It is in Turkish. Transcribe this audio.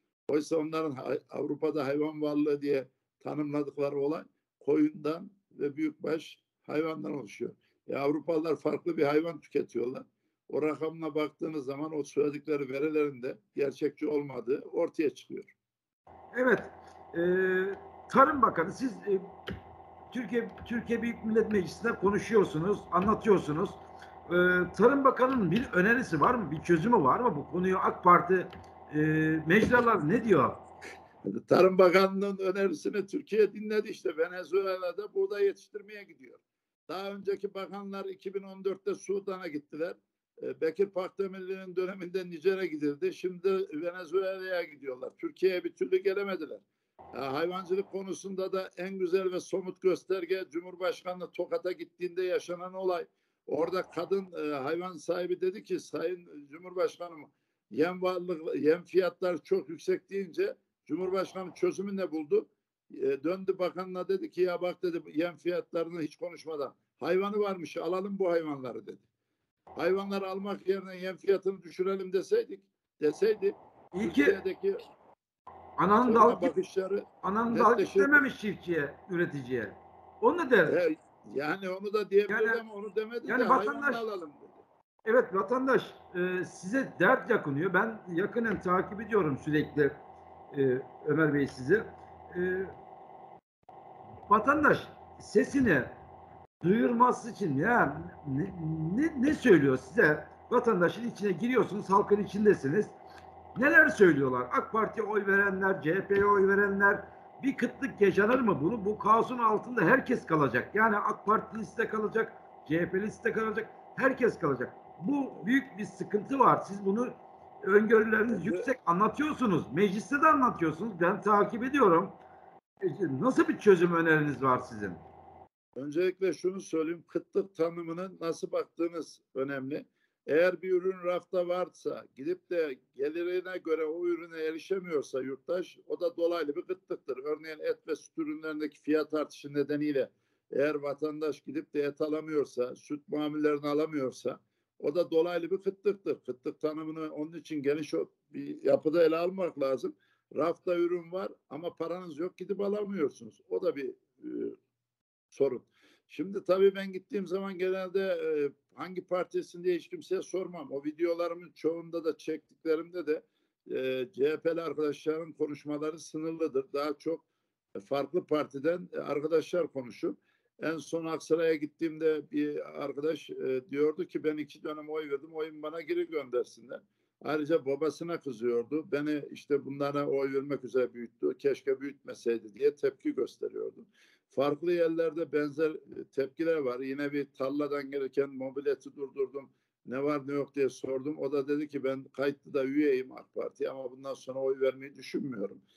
Oysa onların Avrupa'da hayvan varlığı diye tanımladıkları olay koyundan ve büyükbaş hayvandan oluşuyor. E, Avrupalılar farklı bir hayvan tüketiyorlar. O rakamına baktığınız zaman o söyledikleri verilerinde gerçekçi olmadığı ortaya çıkıyor. Evet. E, Tarım Bakanı siz e, Türkiye Türkiye Büyük Millet Meclisi'nde konuşuyorsunuz, anlatıyorsunuz. E, Tarım Bakanı'nın bir önerisi var mı? Bir çözümü var mı? Bu konuyu AK Parti e, mecralar ne diyor? Tarım Bakanlığı'nın önerisini Türkiye dinledi işte. Venezuela'da buğday yetiştirmeye gidiyor. Daha önceki bakanlar 2014'te Sudan'a gittiler. E, Bekir Pakdemirli'nin döneminde Nijer'e gidildi. Şimdi Venezuela'ya gidiyorlar. Türkiye'ye bir türlü gelemediler. hayvancılık konusunda da en güzel ve somut gösterge Cumhurbaşkanı Tokat'a gittiğinde yaşanan olay. Orada kadın e, hayvan sahibi dedi ki Sayın Cumhurbaşkanım yem varlık yem fiyatlar çok yüksek deyince Cumhurbaşkanı çözümü ne buldu? E, döndü bakanla dedi ki ya bak dedi yem fiyatlarını hiç konuşmadan hayvanı varmış alalım bu hayvanları dedi. Hayvanları almak yerine yem fiyatını düşürelim deseydik deseydi İyi ki ananın dal bakışları ananın dal dememiş çiftçiye, üreticiye. O ne der? E, yani onu da diyebilir yani, ama onu demedi yani de vatandaş, alalım dedi. Evet vatandaş e, size dert yakınıyor. Ben yakinen takip ediyorum sürekli e, Ömer Bey sizi. E, vatandaş sesini duyurması için ya ne, ne, ne söylüyor size? Vatandaşın içine giriyorsunuz, halkın içindesiniz. Neler söylüyorlar? AK Parti'ye oy verenler, CHP'ye oy verenler bir kıtlık yaşanır mı bunu? Bu kaosun altında herkes kalacak. Yani AK Parti liste kalacak, CHP liste kalacak, herkes kalacak. Bu büyük bir sıkıntı var. Siz bunu öngörüleriniz yüksek anlatıyorsunuz. Mecliste de anlatıyorsunuz. Ben takip ediyorum. Nasıl bir çözüm öneriniz var sizin? Öncelikle şunu söyleyeyim. Kıtlık tanımını nasıl baktığınız önemli. Eğer bir ürün rafta varsa gidip de gelirine göre o ürüne erişemiyorsa yurttaş o da dolaylı bir kıtlıktır. Örneğin et ve süt ürünlerindeki fiyat artışı nedeniyle eğer vatandaş gidip de et alamıyorsa, süt mamullerini alamıyorsa o da dolaylı bir kıtlıktır. Kıtlık tanımını onun için geniş bir yapıda ele almak lazım. Rafta ürün var ama paranız yok gidip alamıyorsunuz. O da bir e, sorun. Şimdi tabii ben gittiğim zaman genelde e, hangi partisin diye hiç kimseye sormam. O videolarımın çoğunda da çektiklerimde de e, CHP'li arkadaşların konuşmaları sınırlıdır. Daha çok farklı partiden arkadaşlar konuşur. En son Aksaray'a gittiğimde bir arkadaş e, diyordu ki ben iki dönem oy verdim, oyun bana geri göndersinler. Ayrıca babasına kızıyordu. Beni işte bunlara oy vermek üzere büyüttü. Keşke büyütmeseydi diye tepki gösteriyordu. Farklı yerlerde benzer e, tepkiler var. Yine bir tarladan gelirken mobileti durdurdum. Ne var ne yok diye sordum. O da dedi ki ben kayıtlı da üyeyim AK Parti ama bundan sonra oy vermeyi düşünmüyorum.